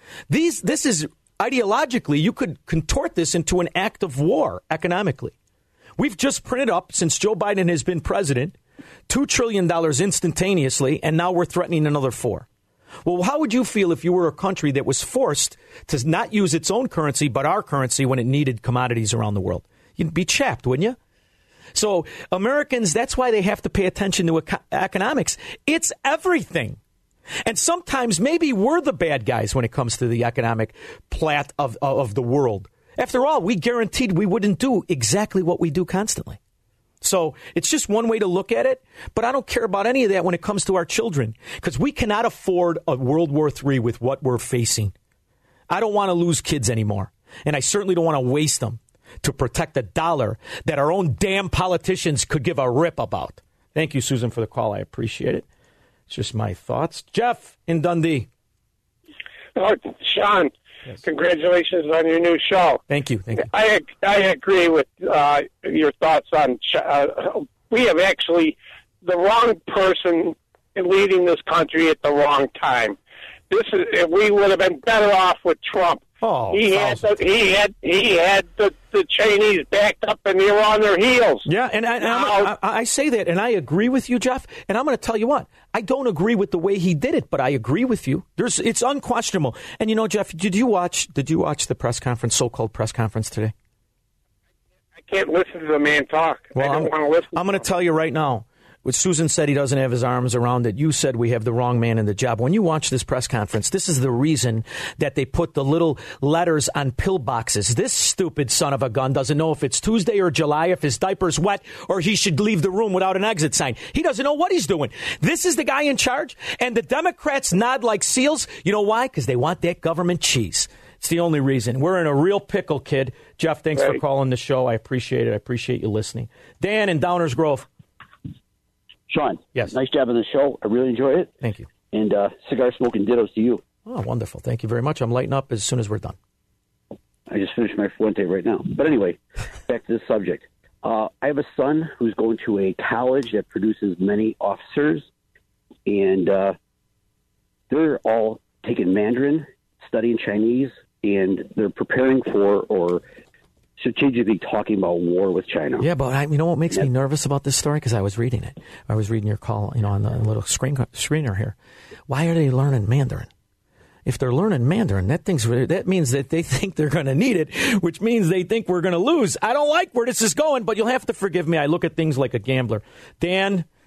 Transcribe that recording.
These, this is ideologically, you could contort this into an act of war economically. We've just printed up, since Joe Biden has been president, $2 trillion instantaneously, and now we're threatening another four. Well, how would you feel if you were a country that was forced to not use its own currency, but our currency when it needed commodities around the world? You'd be chapped, wouldn't you? So, Americans, that's why they have to pay attention to economics. It's everything. And sometimes maybe we're the bad guys when it comes to the economic plat of, of the world. After all, we guaranteed we wouldn't do exactly what we do constantly. So it's just one way to look at it, but I don't care about any of that when it comes to our children because we cannot afford a World War III with what we're facing. I don't want to lose kids anymore, and I certainly don't want to waste them to protect a dollar that our own damn politicians could give a rip about. Thank you, Susan, for the call. I appreciate it. It's just my thoughts. Jeff in Dundee. Oh, Shaun, yes. congratulations on your new show. Thank you. Thank you. I I agree with uh, your thoughts on. Uh, we have actually the wrong person leading this country at the wrong time. This is we would have been better off with Trump. Oh, he had the, he had he had the, the Chinese backed up and they were on their heels. Yeah, and, I, and I, I say that, and I agree with you, Jeff. And I'm going to tell you what I don't agree with the way he did it, but I agree with you. There's it's unquestionable. And you know, Jeff, did you watch did you watch the press conference, so called press conference today? I can't listen to the man talk. Well, I don't I'm, want to listen. I'm going to tell you right now. What Susan said he doesn't have his arms around it. You said we have the wrong man in the job. When you watch this press conference, this is the reason that they put the little letters on pill boxes. This stupid son of a gun doesn't know if it's Tuesday or July, if his diaper's wet, or he should leave the room without an exit sign. He doesn't know what he's doing. This is the guy in charge, and the Democrats nod like seals. You know why? Because they want that government cheese. It's the only reason. We're in a real pickle, kid. Jeff, thanks right. for calling the show. I appreciate it. I appreciate you listening. Dan in Downers Grove. Shaun, yes, nice job on the show. I really enjoy it. Thank you. And uh, cigar smoking dittos to you. Oh, wonderful. Thank you very much. I'm lighting up as soon as we're done. I just finished my Fuente right now. But anyway, back to the subject. Uh, I have a son who's going to a college that produces many officers, and uh, they're all taking Mandarin, studying Chinese, and they're preparing for or strategically talking about war with China. Yeah, but I, you know what makes me nervous about this story? Because I was reading it. I was reading your call, you know, on the little screen screener here. Why are they learning Mandarin? If they're learning Mandarin, that thing's that means that they think they're going to need it, which means they think we're going to lose. I don't like where this is going, but you'll have to forgive me. I look at things like a gambler. Dan,